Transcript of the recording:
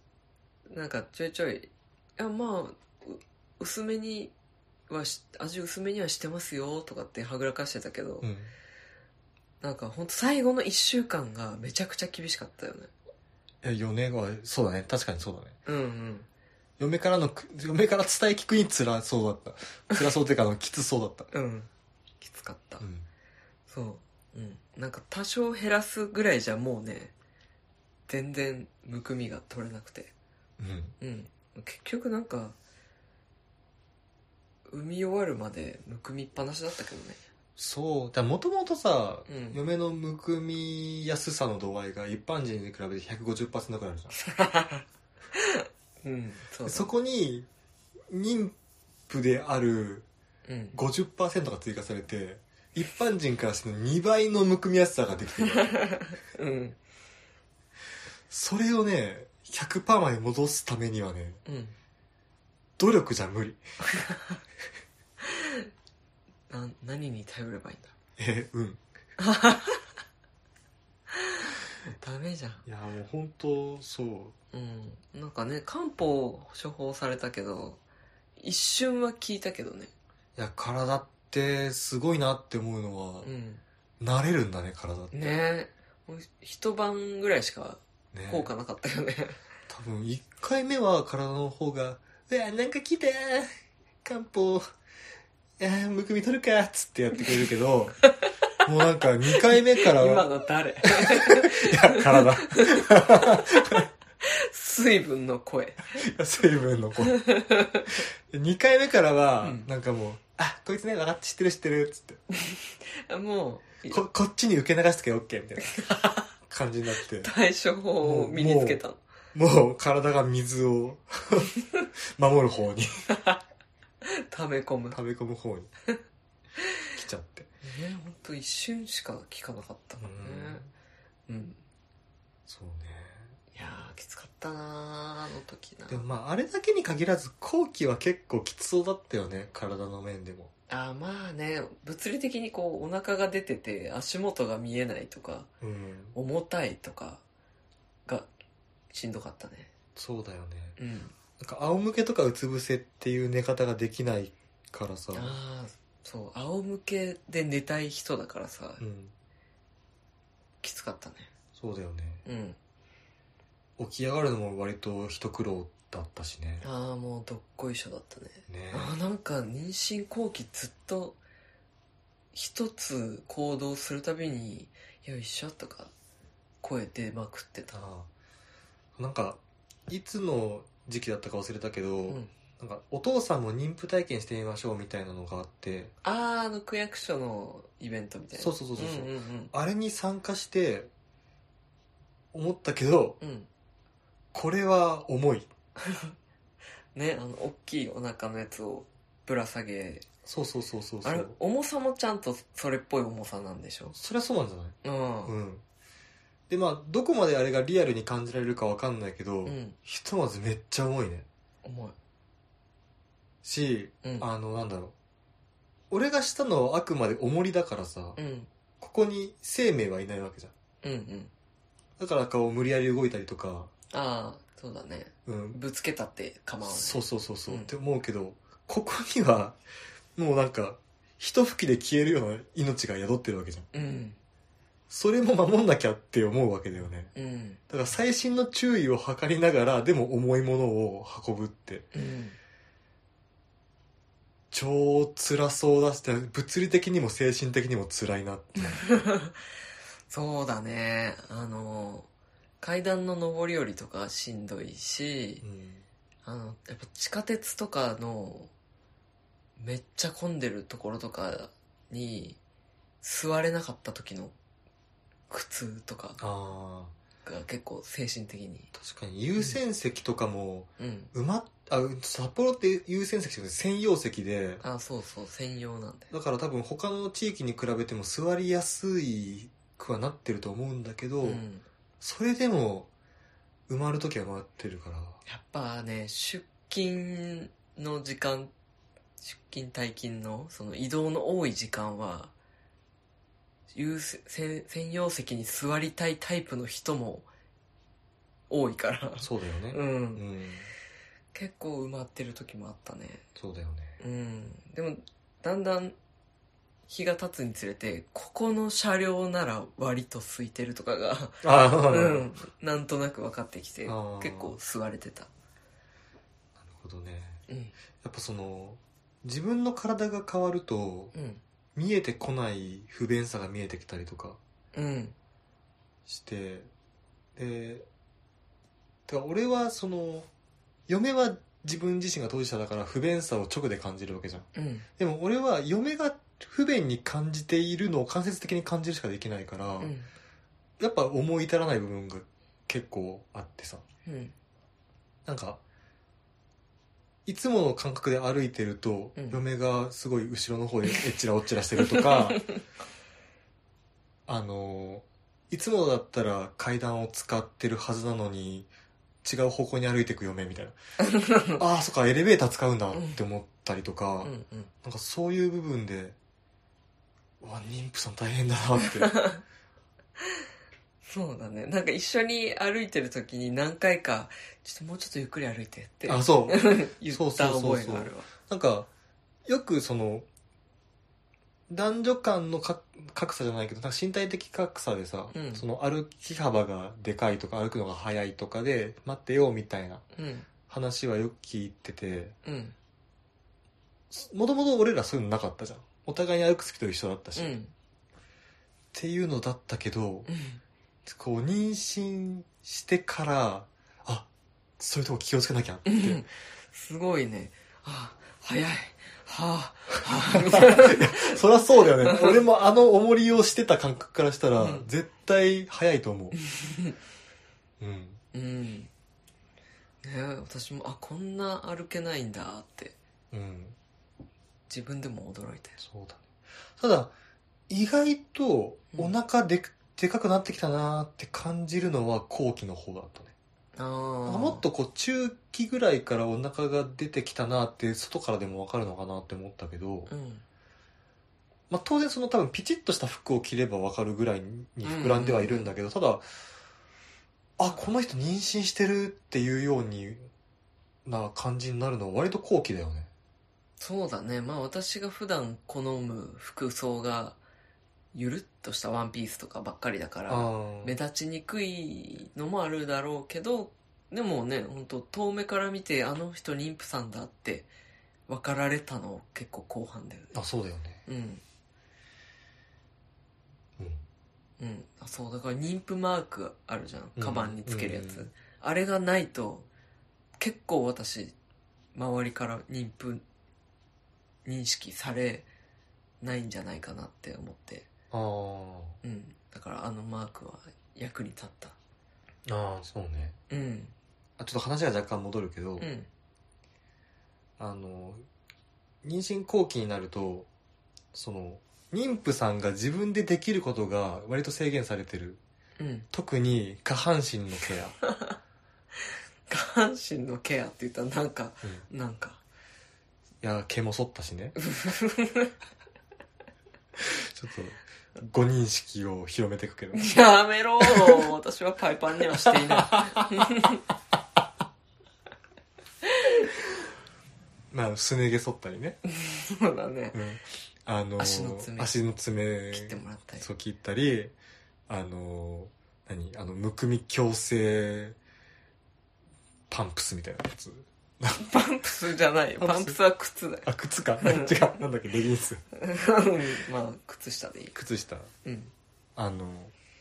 なんかちょいちょいいやまあう薄めにはし味薄めにはしてますよとかってはぐらかしてたけど、うんなんかほんと最後の1週間がめちゃくちゃ厳しかったよねいや嫁がそうだね確かにそうだねうんうん嫁からのく嫁から伝え聞くに辛そうだった辛そうっていうかあのきつそうだったうんきつかった、うんそううんなんか多少減らすぐらいじゃもうね全然むくみが取れなくてうんうん結局なんか産み終わるまでむくみっぱなしだったけどねそうだもともとさ、うん嫁のむくみやすさの度合いが一般人に比べて150%くらいあるじゃんうんそうだそこに妊婦であるうん50%が追加されて一般人からしての2倍のむくみやすさができてる うんそれをね100%まで戻すためにはねうん努力じゃ無理な何に頼ればいいんだえうんダメじゃんいやもう本当そうんなんかね漢方を処方されたけど一瞬は効いたけどねういや体ってすごいなって思うのはう、ん慣れるんだね体ってねもう一晩ぐらいしかね効果なかったよね多分1回目は体の方が「うわなんか来た漢方あーむくみ取るか」っつってやってくれるけ どもうなんか2回目から今はの誰いや体水分の声水分の子2回目からは、うんなんかもう「あこいつね分かって知ってる知ってる」っつっもうてここっちに受け流しとけオッケーみたいな感じになって対処法を身につけたのもう体が水を 守る方 に溜め込むね溜め込む方に来ちゃって、ほんと一瞬しか効かなかったもんねうん、そうねいやーきつかったなーあの時なでもまああれだけに限らず後期は結構きつそうだったよね体の面でもあーまあね物理的にこうお腹が出てて足元が見えないとかうん重たいとかがしんどかったねそうだよねうなんんか仰向けとかうつ伏せっていう寝方ができないからさ、ああそう仰向けで寝たい人だからさ、うん、きつかったねそうだよねうん起き上がるのも割と一苦労だったしねああもうどっこいしょだったねねあーなんか妊娠後期ずっと一つ行動するたびに「よいしょ」とか声出まくってたああなんかいつの時期だったか忘れたけど、うんなんかお父さんも妊婦体験してみましょうみたいなのがあってあああの区役所のイベントみたいなそうそうそうそうそうんうんあれに参加して思ったけどうんうんこれは重いねあの大きいお腹のやつをぶら下げそうそうそうそうそあれう重さもちゃんとそれっぽい重さなんでしょそりゃそうなんじゃないうんう、んでまあどこまであれがリアルに感じられるかわかんないけど、うん、ひとまずめっちゃ重いね重いしうんあのなんだろう俺がしたのはあくまで重りだからさ、うんここに生命はいないわけじゃんうんうんだから顔無理やり動いたりとかああそうだねうんぶつけたって構わないそうそうそうそう、うんって思うけどここにはもうなんか一吹きで消えるような命が宿ってるわけじゃんうんそれも守んなきゃって思うわけだよねうんだから最新の注意を図りながらでも重いものを運ぶってうん超辛そうだし物理的にも精神的にも辛いなってそうだねあの階段の上り下りとかしんどいしあのやっぱ地下鉄とかのめっちゃ混んでるところとかに座れなかった時の苦痛とかああが結構精神的に確かに優先席とかもうん埋まっあ札幌って優先席じゃなくて専用席であそうそう専用なんだよだから多分他の地域に比べても座りやすいくはなってると思うんだけど、うんそれでも埋まる時は埋まってるからやっぱね出勤の時間出勤退勤のその移動の多い時間は優先専専用席に座りたいタイプの人も多いからそうだよねううん、ん結構埋まってる時もあったねそうだよねうんでもだんだん日が経つにつれてここの車両なら割と空いてるとかがああ、うなるんなんとなく分かってきてあー結構座れてたほどねうんやっぱその自分の体が変わるとうん見えてこない不便さが見えてきたりとかうんしてでてか俺はその嫁は自分自身が当事者だから不便さを直で感じるわけじゃんうんでも俺は嫁が不便に感じているのを間接的に感じるしかできないから、うんやっぱ思い至らない部分が結構あってさうんなんかいつもの感覚で歩いてると、うん嫁がすごい後ろの方でえっちらおっちらしてると かあのいつもだったら階段を使ってるはずなのに違う方向に歩いてく嫁み たいなああそっかエレベーター使うんだって思ったりとか、うんうんなんかそういう部分で、うわ、妊婦さん大変だなって。そうだねなんか一緒に歩いてる時に何回か「ちょっともうちょっとゆっくり歩いて」って あ、そう。言っそうたそうそうそう覚えがあるわなんか、よくその、男女間のか格差じゃないけど、なんか身体的格差でさ、うんその歩き幅がでかいとか歩くのが早いとかで、待ってよみたいなうん話はよく聞いてて、うんもともと俺らそういうのなかったじゃん。お互いに歩くスピード一緒だったし、うっんていうのだったけど、うんこう妊娠してからあそういうとこ気をつけなきゃってういんやすごいねあ早いはあはあみたいなそりゃそうだよね俺もあの重りをしてた感覚からしたら、うん絶対早いと思 ううんうんねえ私もあこんな歩けないんだってうん自分でも驚いてそうだねただ意外とお腹で,、でかくなってきたなーって感じるのは後期の方だったねああもっとこう中期ぐらいからお腹が出てきたなーって外からでも分かるのかなって思ったけど、うんまあ、当然その多分ピチッとした服を着ればわかるぐらいに膨らんではいるんだけど、ただあこの人妊娠してるっていうようにな感じになるのは割と後期だよねそうだねまあ私が普段好む服装がゆるっとしたワンピースとかばっかりだからあ目立ちにくいのもあるだろうけどでもね本当遠目から見てあの人妊婦さんだって分かられたの結構後半だよねあそうだよねうんうんうんあそうだから妊婦マークあるじゃんうんカバンにつけるやつ、うんあれがないと結構私周りから妊婦認識されないんじゃないかなって思ってあーうんだからあのマークは役に立ったあーそうねうんあちょっと話が若干戻るけど、うんあの妊娠後期になるとその妊婦さんが自分でできることが割と制限されてるうん 特に下半身のケ ア、下半身のケアって言ったらなんかうんいなんか や毛も剃ったしねちょっと誤認識を広めてくけどやめろー私はパイパンにはして いなまあすね毛剃ったりね、いそうだねうんあの足の爪足の爪切ってもらったりそう切ったりあの何あのむくみ矯正パンプスみたいなやつパンプスじゃないパンプスパンプスは靴だよ あ靴かうん違うなんだっけレギンスうんまあ靴下でいい靴下うんあの